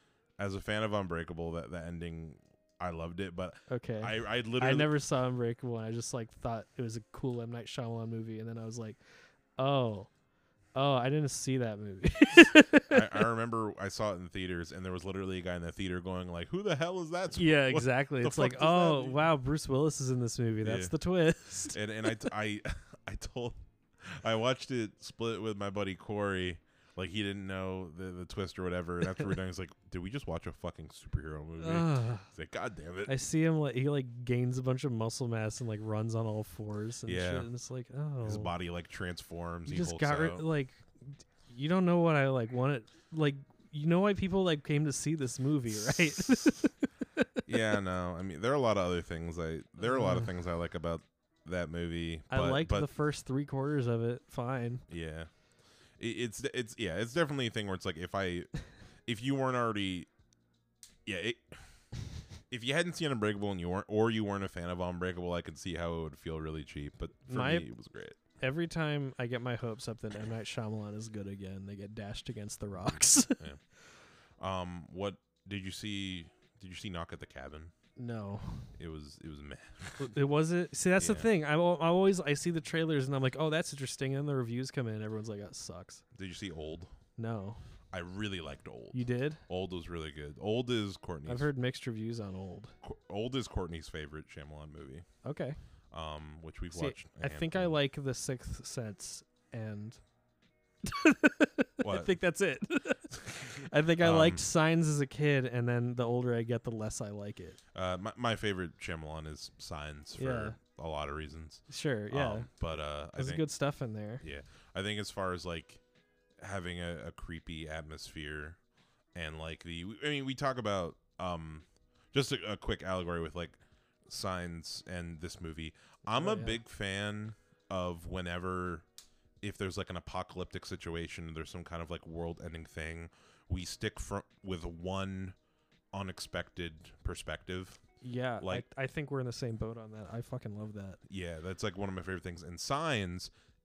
as a fan of Unbreakable, that the ending, I loved it, but okay. I, I I literally never saw Unbreakable. And I just like thought it was a cool M Night Shyamalan movie, and then I was like, oh, oh, I didn't see that movie. I, I remember I saw it in theaters, and there was literally a guy in the theater going like, "Who the hell is that?" Yeah, What exactly. the It's like, fuck does that oh mean?" wow, Bruce Willis is in this movie. That's Yeah. the twist. and and I t- I I told I watched it split with my buddy Corey. Like he didn't know the, the twist or whatever. And after we we're done, he's like, "Did we just watch a fucking superhero movie?" Ugh. He's like, "God damn it!" I see him like he like gains a bunch of muscle mass and like runs on all fours and Yeah. shit. And it's like, oh, His body like transforms. you He just hulks got rid. out. Like, d- you don't know what I like wanted. Like, you know why people like came to see this movie, right? yeah, no. I mean, there are a lot of other things. I there are a lot of Ugh. things I like about that movie. I but- liked but the first three quarters of it. Fine. Yeah, I- it's it's yeah, it's definitely a thing where it's like if I if you weren't already yeah it, if you hadn't seen Unbreakable and you weren't or you weren't a fan of Unbreakable, I could see how it would feel really cheap. But for My- me, it was great. Every time I get my hopes up that M Night Shyamalan is good again, they get dashed against the rocks. Um, what did you see? Did you see Knock at the Cabin? no, It was it was meh. it wasn't. See, that's the Yeah. thing. I'm, al- I always I see the trailers and I'm like, oh, that's interesting. And then the reviews come in, and everyone's like, that sucks. Did you see Old? No, I really liked Old. you did. Old was really good. Old is Courtney's. I've heard mixed reviews on old. Qu- Old is Courtney's favorite Shyamalan movie, Okay, um, which we've See, watched. a I think I handful. like the Sixth Sense, and I What? think that's it. I think I liked Um, Signs as a kid, and then the older I get, the less I like it. Uh, my, my favorite Shyamalan is Signs for a lot of reasons. Sure, yeah, Um, but uh, I there's think good stuff in there. yeah, I think as far as like having a, a creepy atmosphere and like the I mean we talk about um just a, a quick allegory with like Signs and this movie. I'm Oh, a yeah. big fan of whenever if there's like an apocalyptic situation, there's some kind of like world-ending thing, we stick fr- with one unexpected perspective. Yeah, Like- like I, think we're in the same boat on that. I fucking love that. Yeah, that's like one of my favorite things. And Signs